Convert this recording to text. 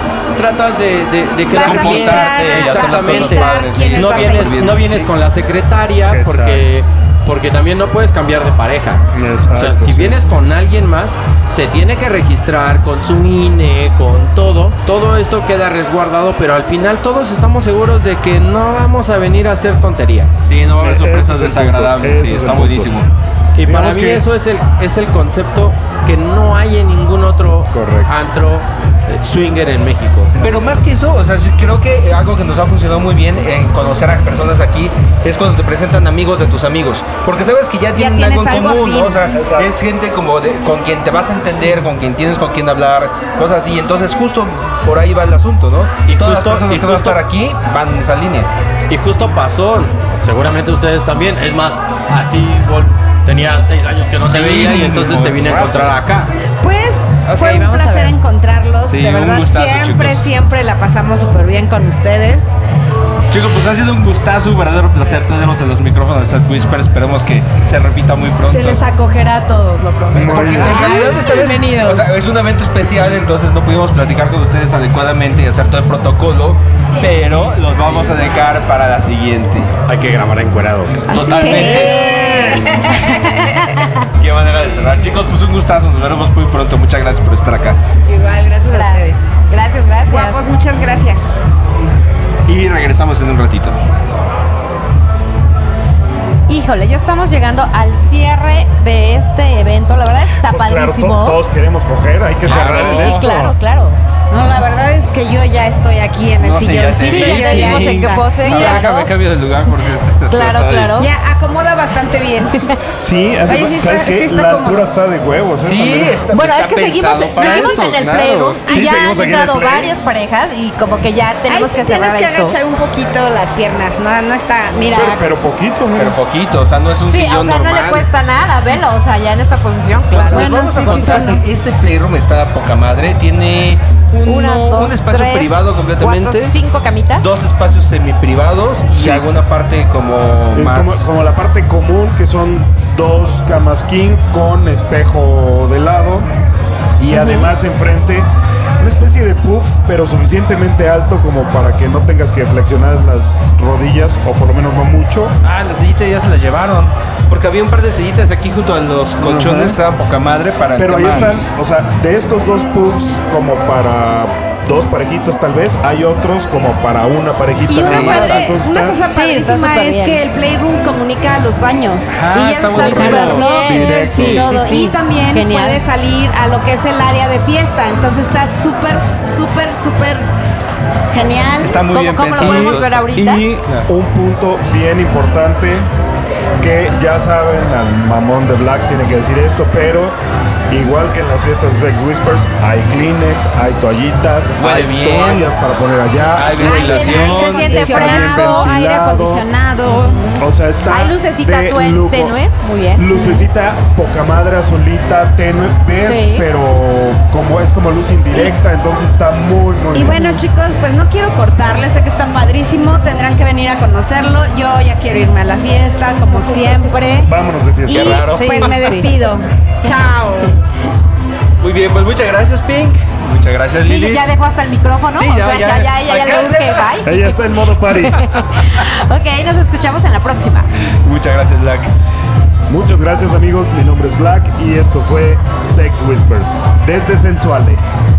tratas de, de, de quedar Vas a bien. filtrar, Comportarte y hacer las cosas Exactamente. padres. sí. ¿Quiénes No vas a vienes, invitar? no vienes con la secretaria Exacto. porque, porque también no puedes cambiar de pareja. Exacto, o sea, si sí. vienes con alguien más, se tiene que registrar con su INE, con todo. Todo esto queda resguardado, pero al final todos estamos seguros de que no vamos a venir a hacer tonterías. Sí, no va a haber Ese sorpresas es el punto, desagradables. ese Sí, es está el punto. buenísimo. Y para Digamos mí que- eso es el, es el concepto que no hay en ningún otro Correcto. antro eh, swinger en México. Pero más que eso, o sea, sí, creo que algo que nos ha funcionado muy bien en conocer a personas aquí es cuando te presentan amigos de tus amigos. Porque sabes que ya tienen tienes algo en algo común, afín. ¿no? o sea, es gente como de- con quien te vas a entender, con quien tienes con quien hablar, cosas así. Entonces, justo por ahí va el asunto, ¿no? Y Todas justo- las personas y que van a justo- estar aquí van en esa línea. Y justo pasó, seguramente ustedes también. Es más, a ti, Wolf, tenía seis años que no te Sí, veía y entonces te vine a rato. encontrar acá. Pues Ok, fue un vamos a placer ver. encontrarlos. Sí, de un verdad, gustazo, siempre, chicos. siempre la pasamos súper bien con ustedes. Chicos, pues ha sido un gustazo, un verdadero placer tenemos en los micrófonos de Sad Whisper. Esperemos que se repita muy pronto. Se les acogerá a todos, lo prometo. Porque en realidad esta vez, Bienvenidos. o sea, es un evento especial, entonces no pudimos platicar con ustedes adecuadamente y hacer todo el protocolo, pero los vamos a dejar para la siguiente. Hay que grabar encuerados. Totalmente. Qué manera de cerrar. Chicos, pues un gustazo, nos veremos muy pronto. Muchas gracias por estar acá. Igual, gracias a ustedes. Gracias, gracias. Guapos, muchas gracias. Y regresamos en un ratito. Híjole, ya estamos llegando al cierre de este evento. La verdad es que está Pues claro, padrísimo. to- todos queremos coger, hay que Ah, cerrar ¿eh? sí, en sí, sí, esto. claro, claro. No, la verdad es que yo ya estoy aquí en el No, sí, sillón. ya te- Sí, Sí, yo ya te ya vimos en está. qué este pose. No, Mira, déjame cambio de lugar porque es- Claro, claro. Ya acomoda bastante bien. Sí, además, sí está- ¿sabes qué? sí está la cómodo. altura está de huevos. ¿eh? Sí, También. está, Bueno, está es que seguimos, pensado para seguimos eso, en el claro. playroom. Sí, Allá seguimos aquí en han el entrado playroom. varias parejas y como que ya tenemos Ahí sí que cerrar tienes que esto. agachar un poquito las piernas. No, no está. Mira, Pero, pero poquito, mira. Pero poquito, o sea, no es un Sí, sillón o sea, normal. no le cuesta nada, velo, o sea, ya en esta posición, claro. Pues Bueno, vamos a sí, contar, quizás no. Este playroom está a poca madre. Tiene uno- Una, dos, un espacio tres, privado completamente. Cuatro, cinco camitas. dos espacios semiprivados y Sí. alguna parte como Es más. como, como la parte común que son dos camas king con espejo de lado y además enfrente una especie de puff pero suficientemente alto como para que no tengas que flexionar las rodillas o por lo menos no mucho. Ah, las sillitas ya se las llevaron. Porque había un par de sillitas aquí junto a los colchones Ajá. que estaban poca madre para el Pero ahí tema. están, o sea, de estos dos puffs como para dos parejitas tal vez, hay otros como para una parejita. y una, nada más, padre- entonces una está- cosa Sí, está padrísima súper es bien. que el playroom comunica a los baños. Ah, y ya está están buenísimo. arriba, ¿no? Directo. Sí, y sí, todo. sí. Y también Genial. puedes salir a lo que es el área de fiesta. Entonces está súper, súper, súper genial. Está muy ¿Cómo- bien cómo lo pensado. ah, podemos ver ahorita? Y un punto bien importante que ya saben, al mamón de Black tiene que decir esto, pero igual que en las fiestas de Sex Whispers, hay Kleenex, hay toallitas, Huele hay bien. toallas para poner allá. Hay Ay, ventilación. ay, se siente Está bien fresco, aire ventilado. acondicionado. O sea, está Hay lucecita de tuen- lujo. tenue, muy bien. Lucecita poca madre, azulita, tenue, ves, Sí. pero como es como luz indirecta, entonces está muy, muy Y bien. bueno chicos, pues no quiero cortarles, sé que está padrísimo, tendrán que venir a conocerlo. Yo ya quiero irme a la fiesta, como siempre. Vámonos de Y fiesta. pues Sí, me sí. despido. Chao. Muy bien, pues muchas gracias, Pink. Muchas gracias, Sí, Lilith. ya dejó hasta el micrófono. Sí, o ya, sea, ya, ya. ya, ya, ya le Alcáncenla. urge, bye. Ella está en modo party. Ok, nos escuchamos en la próxima. Muchas gracias, Black. Muchas gracias amigos, mi nombre es Black y esto fue Sex Whispers desde Sensuale.